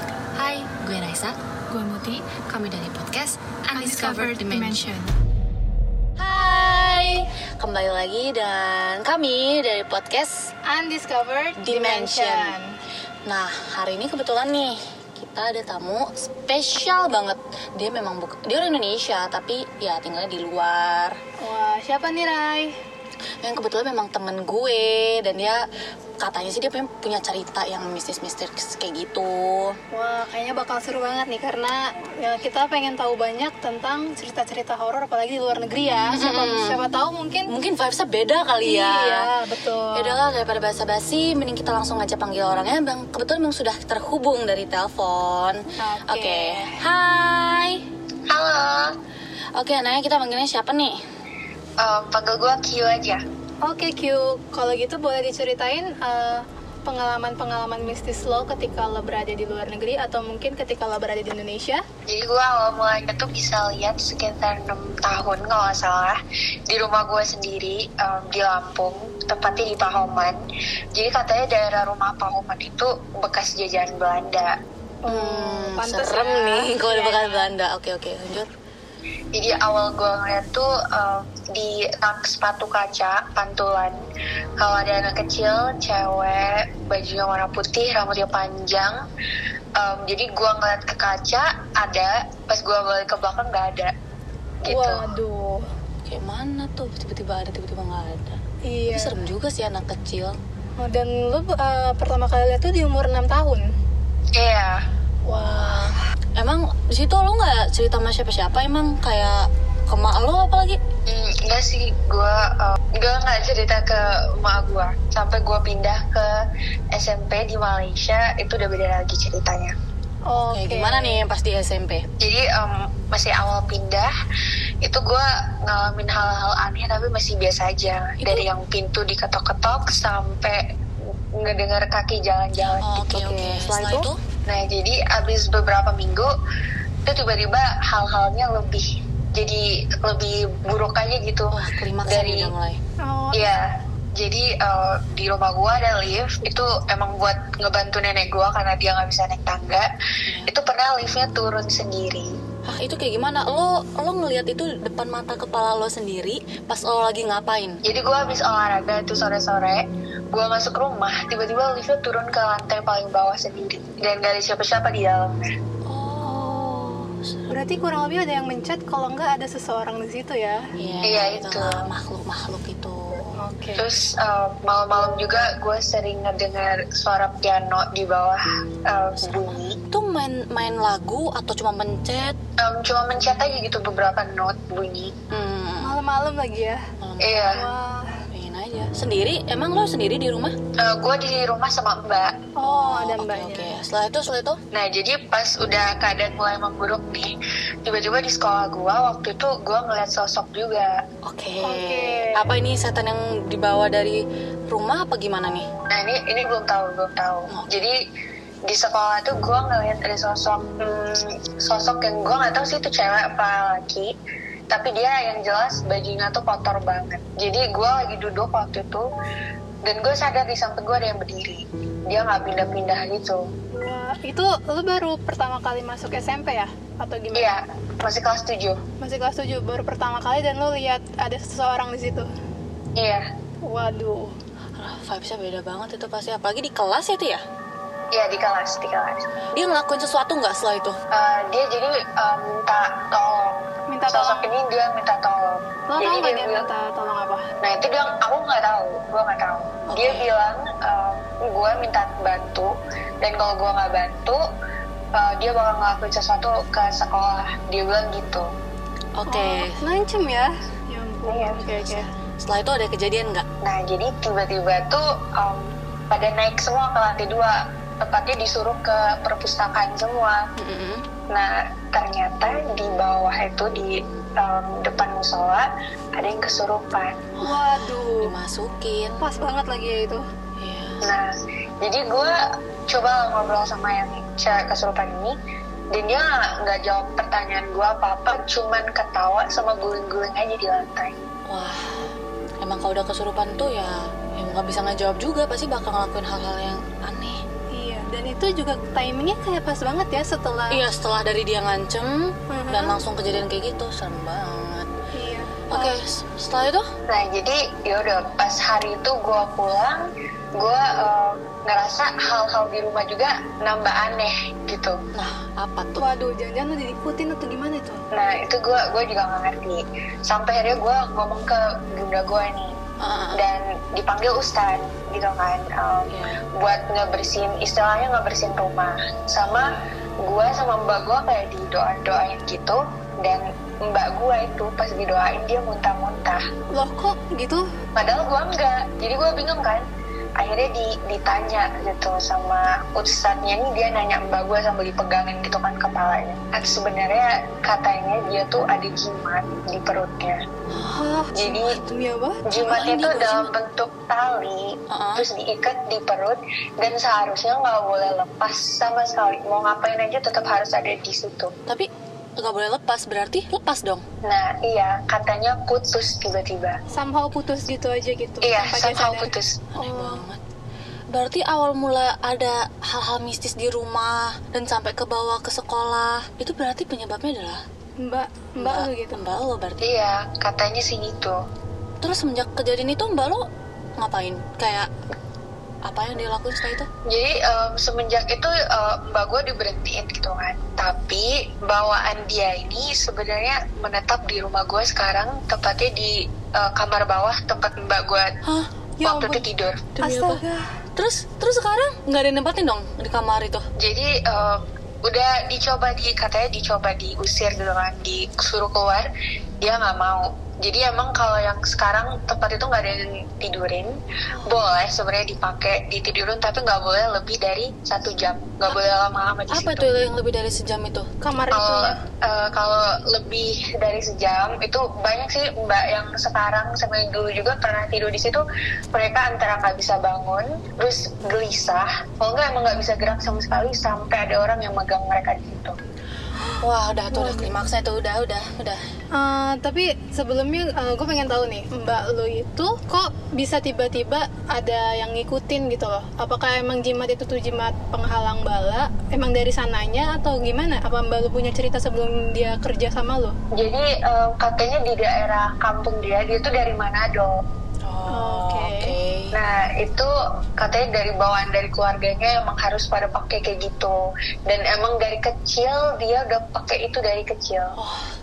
Hai, gue Raisa. Gue Muti, Kami dari podcast Undiscovered Dimension. Hai, kembali lagi dan kami dari podcast Undiscovered Dimension. Nah, hari ini kebetulan nih kita ada tamu spesial banget. Dia memang bukan dia orang Indonesia tapi ya tinggalnya di luar. Wah, siapa nih Rai? Yang kebetulan memang temen gue dan dia katanya sih dia punya, punya cerita yang mistis-mistis kayak gitu. Wah, kayaknya bakal seru banget nih karena ya, kita pengen tahu banyak tentang cerita-cerita horor apalagi di luar negeri ya. Siapa siapa tahu mungkin Mungkin vibesnya beda kali ya. Iya, betul. Ya udahlah daripada basa-basi, mending kita langsung aja panggil orangnya. Bang, kebetulan Bang sudah terhubung dari telepon. Oke. Oke. Hai. Halo. Oke, nanya kita manggilnya siapa nih? Eh, panggil gue Q aja. Oke Q, kalau gitu boleh diceritain eh, pengalaman-pengalaman mistis lo ketika lo berada di luar negeri atau mungkin ketika lo berada di Indonesia? Jadi gue awal mulanya tuh bisa lihat sekitar 6 tahun kalau nggak salah di rumah gue sendiri em, di Lampung, tepatnya di Pahoman. Jadi katanya daerah rumah Pahoman itu bekas jajahan Belanda. Oh, Hmm, pantes serem ya. nih kalau Iya. bakal Belanda. Oke, oke, lanjut. Jadi awal gue ngeliat tuh em, di rak sepatu kaca pantulan. Kalau ada anak kecil, cewek, bajunya warna putih, rambutnya panjang. Em, jadi gue ngeliat ke kaca ada, pas gue balik ke belakang nggak ada. Gitu. Waduh. Kayak mana tuh tiba-tiba ada, tiba-tiba nggak ada. Iya. Tapi serem juga sih anak kecil. Oh, Dan lu uh, pertama kali lihat tuh di umur 6 tahun. Iya, Wah. Emang di situ lo nggak cerita sama siapa-siapa? Emang kayak ke mak lo apalagi? Hmm, enggak sih, gue gue nggak cerita ke emak gue sampai gue pindah ke SMP di Malaysia itu udah beda lagi ceritanya. Oke. Kayak gimana nih pas di SMP? Jadi em, masih awal pindah itu gue ngalamin hal-hal aneh tapi masih biasa aja Itu- dari yang pintu diketok-ketok sampai ngedengar kaki jalan-jalan Oke, gitu. oke. Oke, Setelah setelah itu? Nah jadi abis beberapa minggu itu tiba-tiba hal-halnya lebih jadi lebih buruk aja gitu Wah, klimaksnya dari udah mulai. Oh, Iya, jadi eh, di rumah gua ada lift itu emang buat ngebantu nenek gua karena dia nggak bisa naik tangga. Iya. Itu pernah liftnya turun sendiri. Hah, Ah, itu kayak gimana? Lo lo ngelihat itu depan mata kepala lo sendiri pas lo lagi ngapain? Jadi gua habis olahraga itu sore-sore, gua masuk rumah tiba-tiba liftnya turun ke lantai paling bawah sendiri dan gak ada siapa-siapa di dalamnya. Oh. Berarti kurang lebih ada yang mencet kalau nggak ada seseorang di situ ya. Iya, itu itu. gitu lah, makhluk-makhluk itu. Oke. Terus eh, malam-malam juga gua sering ngedengar suara piano di bawah eh, bunyi. Itu main main lagu atau cuma mencet? Em, cuma mencet aja gitu beberapa note bunyi. Hmm. Malam-malam lagi ya. malam Iya. Wah. pengen aja. Sendiri? Emang lo sendiri di rumah? Eh, gua di rumah sama Mbak. Oh, ada Oke, mbaknya. oke. Setelah itu, setelah itu? Nah, jadi pas udah keadaan mulai memburuk nih, tiba-tiba di sekolah gua waktu itu gua ngeliat sosok juga. Oke. Oke. Apa ini setan yang dibawa dari rumah apa gimana nih? Nah, ini ini belum tahu, belum tahu. Hmm. Jadi di sekolah tuh gua ngeliat ada sosok hmm, sosok yang gua nggak tahu sih itu cewek apa laki. Tapi dia yang jelas bajunya tuh kotor banget. Jadi gua lagi duduk waktu itu dan gue sadar di samping gua ada yang berdiri. Dia nggak pindah-pindah gitu. Wah, itu lu baru pertama kali masuk SMP ya? Atau gimana? Iya, masih kelas 7. Masih kelas 7 baru pertama kali dan lu lihat ada seseorang di situ. Iya. Waduh. Alah, vibes-nya beda banget itu pasti. Apalagi di kelas ya itu ya? Iya di kelas, di kelas. Dia ngelakuin sesuatu nggak setelah itu? Uh, dia jadi uh, minta tolong Minta sosok tolong. ini dia minta tolong Lo tau nggak dia bilang- minta tolong apa? nah itu dia aku nggak tahu gue nggak tahu dia Oke. bilang gue minta bantu dan kalau gue nggak bantu uh, dia bakal ngelakuin sesuatu ke sekolah dia bilang gitu Oke. Oh, ngancem ya? Ya ampun. Oke, oke. Iya. Setelah itu ada kejadian nggak? nah jadi tiba-tiba tuh um, pada naik semua ke lantai dua tepatnya disuruh ke perpustakaan semua Mm-mm. Nah, ternyata di bawah itu di em, depan musola ada yang kesurupan. Waduh. Dimasukin. Pas banget lagi ya itu. Iya. Nah, jadi gue coba ngobrol sama yang cewek kesurupan ini, dan dia nggak- nggak jawab pertanyaan gue apa-apa, cuman ketawa sama guling-guling aja di lantai. Wah, emang kalau udah kesurupan tuh ya, ya nggak bisa ngejawab juga pasti bakal ngelakuin hal-hal yang aneh Iya, dan itu juga timingnya kayak pas banget ya setelah iya setelah dari dia ngancem Mhm. dan langsung kejadian kayak gitu serem banget Iya. oke s- setelah itu Nah jadi yaudah pas hari itu gue pulang, gue eh, ngerasa hal-hal di rumah juga nambah aneh gitu. nah apa tuh Oh, Waduh, jangan-jangan lu diikutin atau gimana tuh? Nah itu gue gue juga nggak ngerti. Sampai akhirnya gue ngomong ke bunda gue nih Ah, ah, ah. dan dipanggil Ustad gitu kan em, Iya. buat ngebersihin istilahnya ngebersihin rumah sama gue sama mbak gue kayak didoa doain gitu dan mbak gue itu pas didoain dia muntah-muntah Loh kok gitu? padahal gue enggak jadi gue bingung kan akhirnya di- ditanya gitu sama ustadznya nih dia nanya mbak gue sambil dipegangin gitu kan kepalanya Nah, sebenarnya katanya dia tuh ada jimat di perutnya Hah, Jadi- demi apa? jimat Apaan itu nih, Mbak, dalam jimat? bentuk tali Uh-uh. terus diikat di perut dan seharusnya nggak boleh lepas sama sekali mau ngapain aja tetap harus ada di situ tapi nggak boleh lepas berarti lepas dong nah iya katanya putus tiba-tiba Somehow putus gitu aja gitu. iya tanpa dia somehow sadar. putus aneh Oh. banget berarti awal mula ada hal-hal mistis di rumah dan sampai ke bawah ke sekolah itu berarti penyebabnya adalah Mbak, mbak lu gitu. mbak lo berarti iya katanya sih gitu terus semenjak kejadian itu mbak lo ngapain kayak apa yang dia lakuin setelah itu Jadi em, semenjak itu em, mbak gue diberhentiin gitu kan. Tapi bawaan dia ini sebenarnya menetap di rumah gue sekarang, tepatnya di eh, kamar bawah tempat mbak gue hah Ya waktu ampun. itu tidur. demi apa Astaga. terus terus sekarang nggak ada yang nempatin dong di kamar itu Jadi em, udah dicoba di katanya dicoba diusir gitu kan, disuruh keluar, dia nggak mau. Jadi emang kalau yang sekarang tempat itu nggak ada yang tidurin, boleh sebenarnya dipakai ditidurin tapi nggak boleh lebih dari satu jam, nggak boleh lama-lama di apa situ. itu yang lebih dari sejam itu Kamar itu kalau ya. eh, kalau lebih dari sejam itu banyak sih mbak yang sekarang sama yang dulu juga pernah tidur di situ mereka antara nggak bisa bangun terus gelisah kalau nggak emang nggak bisa gerak sama sekali sampai ada orang yang megang mereka di situ wah udah tuh udah klimaksnya tuh udah udah udah Eh, tapi sebelumnya gue pengen tahu nih Mbak lu itu kok bisa tiba-tiba ada yang ngikutin gitu loh Apakah emang jimat itu tuh jimat penghalang bala Emang dari sananya atau gimana? Apa Mbak lu punya cerita sebelum dia kerja sama lo? jadi eh, katanya di daerah kampung dia dia tuh dari Manado Oke. Nah itu katanya dari bawaan dari keluarganya emang harus pada pakai kayak gitu dan emang dari kecil dia udah pakai itu dari kecil. Oh.